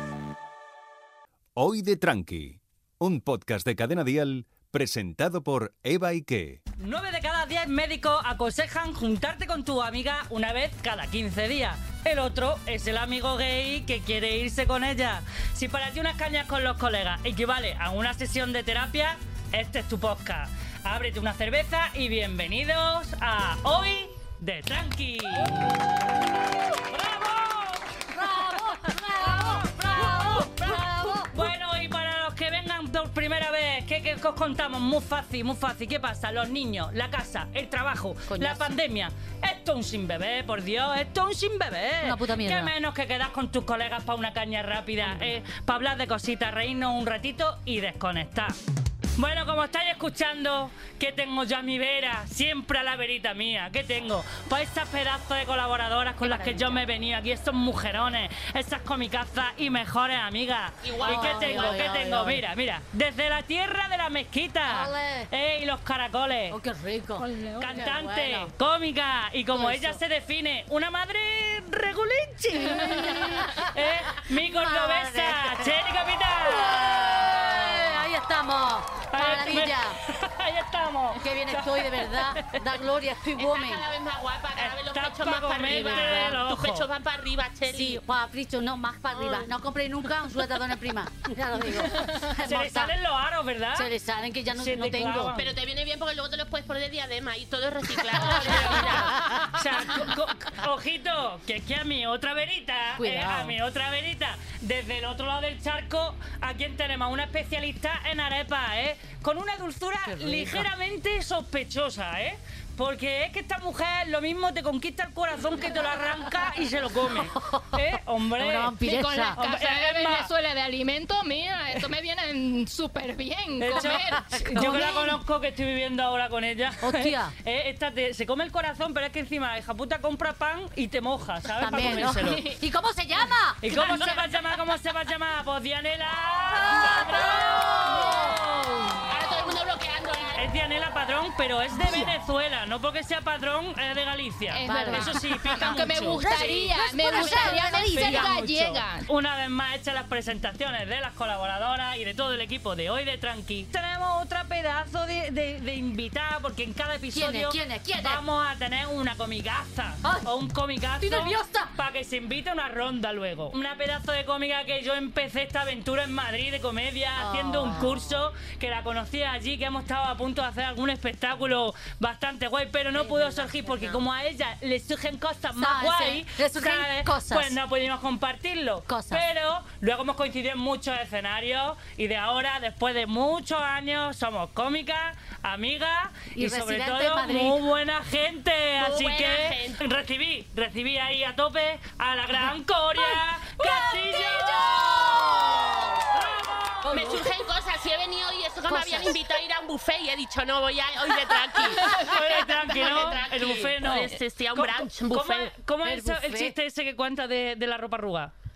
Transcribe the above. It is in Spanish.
Hoy de Tranqui, un podcast de Cadena Dial presentado por Eva Ike. 9 de cada 10 médicos aconsejan juntarte con tu amiga una vez cada 15 días. El otro es el amigo gay que quiere irse con ella. Si para ti unas cañas con los colegas equivale a una sesión de terapia, este es tu podcast. Ábrete una cerveza y bienvenidos a Hoy de Tranqui. ¡Bravo! ¡Bravo! ¡Bravo! ¡Bravo! ¡Bravo! Bueno, y para los que vengan por primera vez, ¿qué, qué os contamos? Muy fácil, muy fácil. ¿Qué pasa? Los niños, la casa, el trabajo, Coñazo. la pandemia. Esto es un sin bebé, por Dios, esto es un sin bebé. Una puta mierda. ¿Qué menos que quedar con tus colegas para una caña rápida, para hablar de cositas, reírnos un ratito y desconectar. Bueno, como estáis escuchando, que tengo yo a mi vera, siempre a la verita mía, ¿qué tengo? Pues estas pedazos de colaboradoras con las que yo me he venido aquí, estos mujerones, estas comicazas y mejores amigas. Igual, ¿Y qué tengo? igual, ¿Qué igual, tengo? igual. Mira, mira. Desde la tierra de la mezquita. Ole. ¡Eh! Y los caracoles. ¡Oh, qué rico! Cantante, Qué bueno. cómica y como Todo ella eso. se define, una madre regulinchi. Eh, Mi cordobesa, Madre. Cheli Capital. ¡Eh! ¡Ahí estamos! ¡Maravilla! Ahí estamos. ¡Qué bien estoy, de verdad! ¡Da gloria! ¡Estoy Está woman! cada vez más guapa, cada vez los Está pechos más pa' para arriba. comerte el Tus ojo. pechos van para arriba, Cheli. Sí, guau, Fricho, no, más para arriba. No compré nunca un suetador en prima. Ya lo digo. Se le Morta. salen los aros, ¿verdad? Se le salen que ya no, Se no te tengo. clavan. Pero te viene bien porque luego te los puedes poner de diadema y todo es reciclado. Mira, O sea, co- co- ojito, que es que a mi otra verita, eh, Cuidado. a mi otra verita, desde el otro lado del charco, a quien tenemos una especialista en arepas, ¿eh? Con una dulzura Qué rica. ligeramente sospechosa, ¿eh? Porque es que esta mujer lo mismo te conquista el corazón que te lo arranca y se lo come. ¿Eh? Hombre. Una Y con las vampiresa. Hombre, casas de Emma. Venezuela de alimentos, mira, esto me viene súper bien De hecho, comer. yo que la Comer. conozco que estoy viviendo ahora con ella. Hostia. Eh, esta te- se come el corazón, pero es que encima la hija puta compra pan y te moja, ¿sabes? También, Para ¿no? comérselo. ¿Y cómo se llama? ¿Y cómo se va a llamar? ¿Cómo se va a llamar? Pues Dianela Padrón. ahora todo el mundo bloqueando. ¿eh? Es Dianela Padrón, pero es de Venezuela, no porque sea Padrón, es de Galicia. Es Vale. verdad. Eso sí, pica Aunque me mucho. gustaría, No es- no es me por gustaría ser, ser Pica mucho. gallega. Una vez más hechas las presentaciones de las colaboradoras y de todo el equipo de hoy de Tranqui. Tenemos otra pedazo de, de, de invitada porque en cada episodio ¿Quién es? ¿Quién es? ¿Quién es? vamos a tener una comicaza ¡Ay! o un comicazo ¡Estoy nerviosa! para que se invite a una ronda luego. Una pedazo de cómica que yo empecé esta aventura en Madrid de comedia Ah. haciendo un curso que la conocía allí, que hemos estado a punto de hacer algún espectáculo bastante guay, pero no pudo surgir porque como a ella le surgen cosas más ¿Sabes? guay, Ah, Le surgen ¿sabes? cosas. Pues no pudimos compartirlo. Cosas. Pero luego hemos coincidido en muchos escenarios y de ahora, después de muchos años, somos cómicas, amigas y, Y sobre residente en todo Madrid. muy buena gente. Así buena que gente. recibí, recibí ahí a tope a la gran Coria Castillo. ¡Bravo! Me surgen cosas. Si he venido hoy, eso que me Cosas. habían invitado a ir a un buffet y he dicho, no, voy a hoy de tranqui. Oye, tranqui, ¿no? Oye, tranqui. El buffet no. Oye, sí, sí, a un ¿Cómo- brunch, un ¿Cómo, buffet. cómo es El eso- el buffet. chiste ese que cuenta de, de la ropa arruga?